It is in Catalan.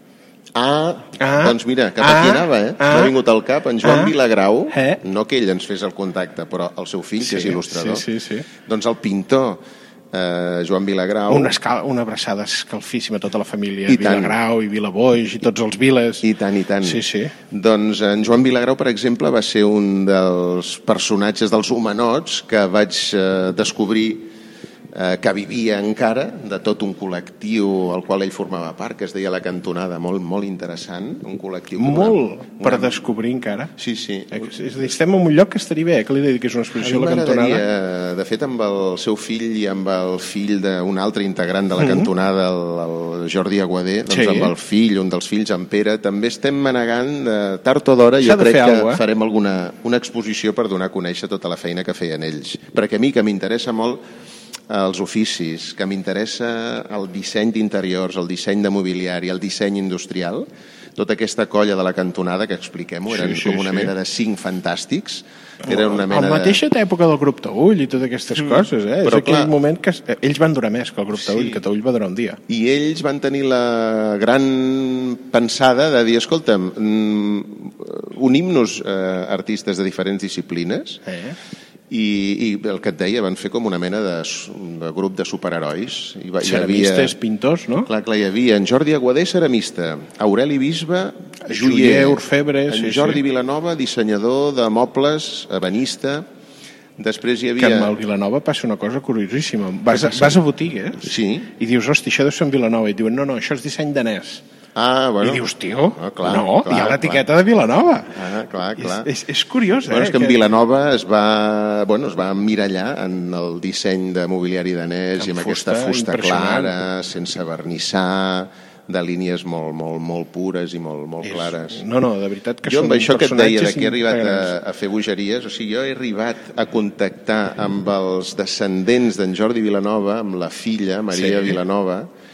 Ah, Ah. ah, doncs mira, cap Ah. aquí anava, eh? Ah. M'ha vingut al cap en Joan Ah. Vilagrau, Eh. no que ell ens fes el contacte, però el seu fill, que és Sí, il·lustrador. sí, sí, sí. Doncs el pintor eh, Joan Vilagrau... Una, escala, una abraçada escalfíssima a tota la família I tant. Vilagrau i Vilaboix i tots els viles. I tant, i tant. Sí, sí. Doncs en Joan Vilagrau, per exemple, va ser un dels personatges dels humanots que vaig eh, descobrir eh, que vivia encara, de tot un col·lectiu al qual ell formava part, que es deia La Cantonada, molt, molt interessant, un col·lectiu... que Molt Una, per descobrir encara. Sí, sí. Eh, És a dir, estem en un lloc que estaria bé, eh, que li he de dir que és una exposició a la cantonada. M'agradaria, de fet, amb el seu fill i amb el fill d'un altre integrant de la cantonada, el, el Jordi Aguadé, doncs Mhm. Sí. amb el fill, un dels fills, en Pere, també estem manegant de tard o d'hora, S'ha jo de crec fer que alguna cosa, eh? farem alguna, una exposició per donar a conèixer tota la feina que feien ells. Perquè a mi, que m'interessa molt eh, els oficis, que m'interessa el disseny d'interiors, el disseny de mobiliari, el disseny industrial, tota aquesta colla de la cantonada, que expliquem-ho, eren Sí, sí, com una sí. mena de cinc fantàstics, era una mena Mm. a la mateixa època del grup Taüll i totes aquestes coses, eh? Però és aquell clar- moment que... es- eh, Ells van durar més que el grup Taüll, que Taüll va durar un dia. de... I ells van tenir la gran pensada de dir, escolta'm, mm, unim-nos eh, artistes de diferents disciplines Eh? i, i el que et deia, van fer com una mena de, s- de grup de superherois. I va, hi Ceramistes, pintors, no? Clar, clar, hi havia en Jordi Aguadé, ceramista, Aureli Bisbe, Joier, joier, orfebre, en sí, Jordi sí. Vilanova, dissenyador de mobles, ebenista, després hi Que havia... amb el Vilanova passa una cosa curiosíssima. Vas a, vas a botigues Sí. i dius, hosti, això deu ser en Vilanova. I et diuen, no, no, això és disseny danès. Ah, bueno. I dius, tio, Ah, clar, no, clar, hi ha clar. l'etiqueta de Vilanova. Ah, clar, clar. És, és, és curiós, Bueno, eh? és que en Vilanova es va, bueno, es va mirallar en el disseny de mobiliari danès Amb i amb aquesta fusta, fusta impressionant. clara, sense vernissar, de línies molt, molt, molt pures i molt, molt clares. No, no, de veritat que Jo són amb això que et deia, de personatges que he arribat a, integrants. a fer bogeries, o sigui, jo he arribat a contactar amb els descendents d'en Jordi Vilanova, amb la filla, Maria Sí. sí. Vilanova,